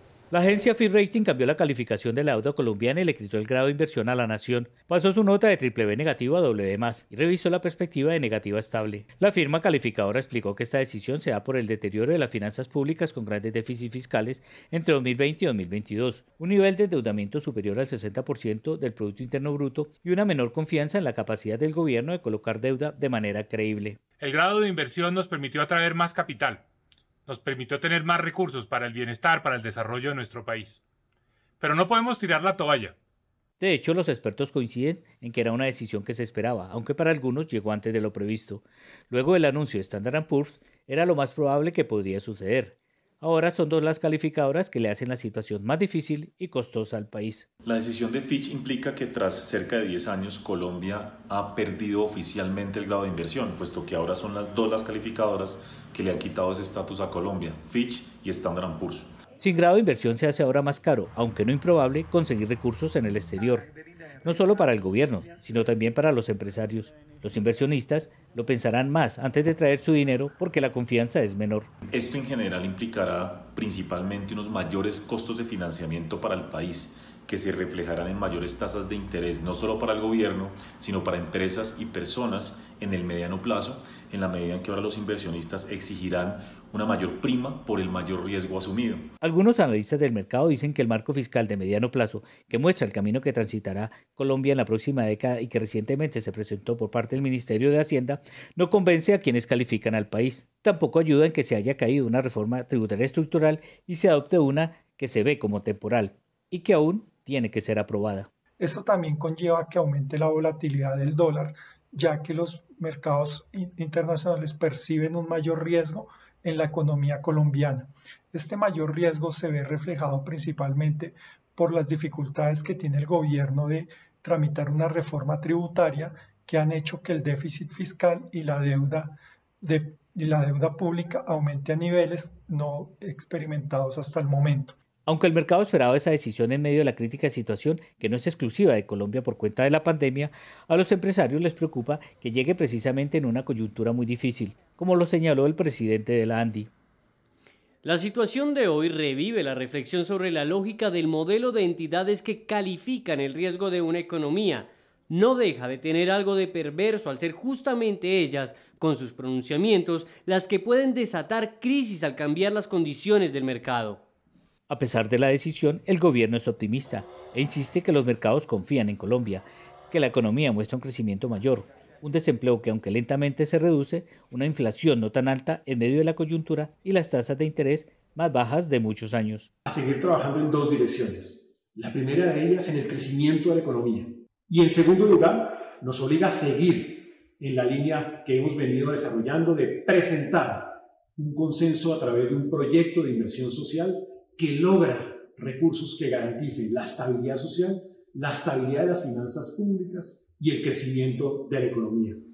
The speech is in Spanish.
La agencia Fitch Rating cambió la calificación de la deuda colombiana y le quitó el grado de inversión a la nación. Pasó su nota de triple B negativo a B y revisó la perspectiva de negativa estable. La firma calificadora explicó que esta decisión se da por el deterioro de las finanzas públicas con grandes déficits fiscales entre 2020 y 2022, un nivel de endeudamiento superior al 60% del Producto Interno Bruto y una menor confianza en la capacidad del gobierno de colocar deuda de manera creíble. El grado de inversión nos permitió atraer más capital nos permitió tener más recursos para el bienestar, para el desarrollo de nuestro país. Pero no podemos tirar la toalla. De hecho, los expertos coinciden en que era una decisión que se esperaba, aunque para algunos llegó antes de lo previsto. Luego del anuncio de Standard Poor's, era lo más probable que podría suceder. Ahora son dos las calificadoras que le hacen la situación más difícil y costosa al país. La decisión de Fitch implica que tras cerca de 10 años Colombia ha perdido oficialmente el grado de inversión, puesto que ahora son las dos las calificadoras que le han quitado ese estatus a Colombia, Fitch y Standard Poor's. Sin grado de inversión se hace ahora más caro, aunque no improbable, conseguir recursos en el exterior no solo para el gobierno, sino también para los empresarios. Los inversionistas lo pensarán más antes de traer su dinero porque la confianza es menor. Esto en general implicará principalmente unos mayores costos de financiamiento para el país que se reflejarán en mayores tasas de interés, no solo para el gobierno, sino para empresas y personas en el mediano plazo, en la medida en que ahora los inversionistas exigirán una mayor prima por el mayor riesgo asumido. Algunos analistas del mercado dicen que el marco fiscal de mediano plazo, que muestra el camino que transitará Colombia en la próxima década y que recientemente se presentó por parte del Ministerio de Hacienda, no convence a quienes califican al país. Tampoco ayuda en que se haya caído una reforma tributaria estructural y se adopte una que se ve como temporal y que aún tiene que ser aprobada. Esto también conlleva que aumente la volatilidad del dólar, ya que los mercados internacionales perciben un mayor riesgo en la economía colombiana. Este mayor riesgo se ve reflejado principalmente por las dificultades que tiene el gobierno de tramitar una reforma tributaria que han hecho que el déficit fiscal y la deuda y la deuda pública aumente a niveles no experimentados hasta el momento. Aunque el mercado esperaba esa decisión en medio de la crítica situación, que no es exclusiva de Colombia por cuenta de la pandemia, a los empresarios les preocupa que llegue precisamente en una coyuntura muy difícil, como lo señaló el presidente de la ANDI. La situación de hoy revive la reflexión sobre la lógica del modelo de entidades que califican el riesgo de una economía. No deja de tener algo de perverso al ser justamente ellas, con sus pronunciamientos, las que pueden desatar crisis al cambiar las condiciones del mercado. A pesar de la decisión, el gobierno es optimista e insiste que los mercados confían en Colombia, que la economía muestra un crecimiento mayor, un desempleo que aunque lentamente se reduce, una inflación no tan alta en medio de la coyuntura y las tasas de interés más bajas de muchos años. A seguir trabajando en dos direcciones. La primera de ellas en el crecimiento de la economía. Y en segundo lugar, nos obliga a seguir en la línea que hemos venido desarrollando de presentar un consenso a través de un proyecto de inversión social que logra recursos que garanticen la estabilidad social, la estabilidad de las finanzas públicas y el crecimiento de la economía.